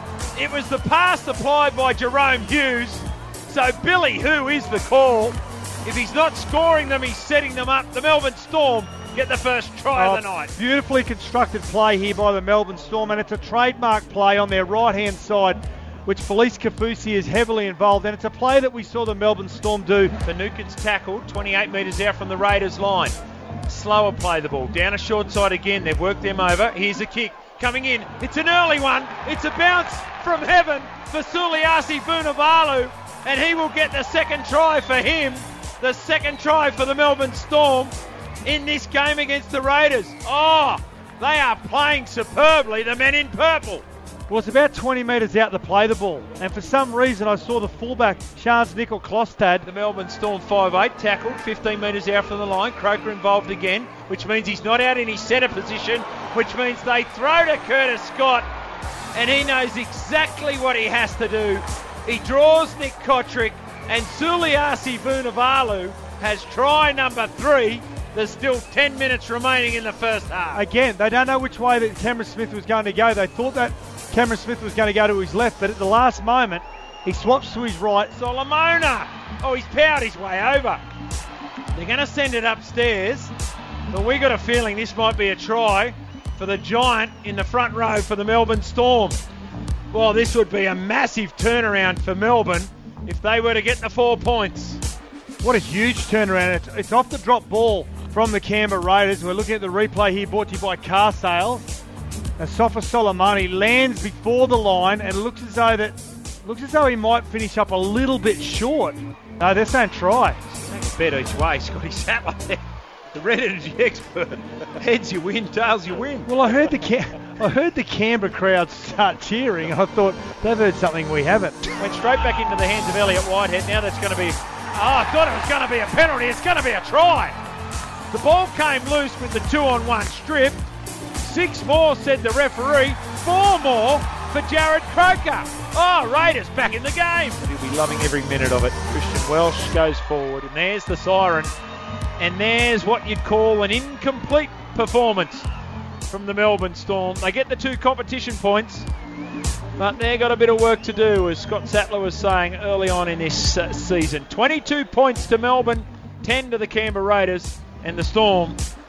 It was the pass applied by Jahrome Hughes. So Billy, who is the call? If he's not scoring them, he's setting them up. The Melbourne Storm get the first try Oh, of the oh, night. Beautifully constructed play here by the Melbourne Storm, and it's a trademark play on their right hand side, which Felise Kaufusi is heavily involved in. It's a play that we saw the Melbourne Storm do. Finucane's tackled 28 metres out from the Raiders line. Slower play the ball. Down a short side again. They've worked them over. Here's a kick coming in. It's an early one. It's a bounce from heaven for Suliasi Vunivalu. And he will get the second try for him. The second try for the Melbourne Storm in this game against the Raiders. Oh, they are playing superbly, the men in purple. Well, it's about 20 metres out to play the ball, and for some reason I saw the fullback, Charnze Nicoll-Klokstad, The Melbourne Storm 5'8 tackled, 15 metres out from the line. Croker involved again, which means he's not out in his centre position, which means they throw to Curtis Scott, and he knows exactly what he has to do. He draws Nick Cotric, and Suliasi Vunivalu has try number three. There's still 10 minutes remaining in the first half. Again, they don't know which way that Cameron Smith was going to go. They thought that Cameron Smith was going to go to his left, but at the last moment, he swaps to his right. Solomona. Oh, he's powered his way over. They're going to send it upstairs, but we got a feeling this might be a try for the Giant in the front row for the Melbourne Storm. Well, this would be a massive turnaround for Melbourne if they were to get the four points. What a huge turnaround. It's, off the drop ball from the Canberra Raiders. We're looking at the replay here brought to you by Car Sales. Asofa-Solomona lands before the line and it looks as though that looks as though he might finish up a little bit short. No, they're saying try. Take a bet each way, Scotty Sattler. The red energy expert. Heads you win, tails you win. Well, I heard the Cam- I heard the Canberra crowd start cheering. I thought they've heard something we haven't. Went straight back into the hands of Elliott Whitehead. Now that's going to be. Oh, I thought it was going to be a penalty. It's going to be a try. The ball came loose with the two on one strip. Six more, said the referee. Four more for Jarrod Croker. Oh, Raiders back in the game. He'll be loving every minute of it. Christian Welch goes forward, and there's the siren. And there's what you'd call an incomplete performance from the Melbourne Storm. They get the two competition points, but they've got a bit of work to do, as Scott Sattler was saying early on in this uh, season. 22 points to Melbourne, 10 to the Canberra Raiders, and the Storm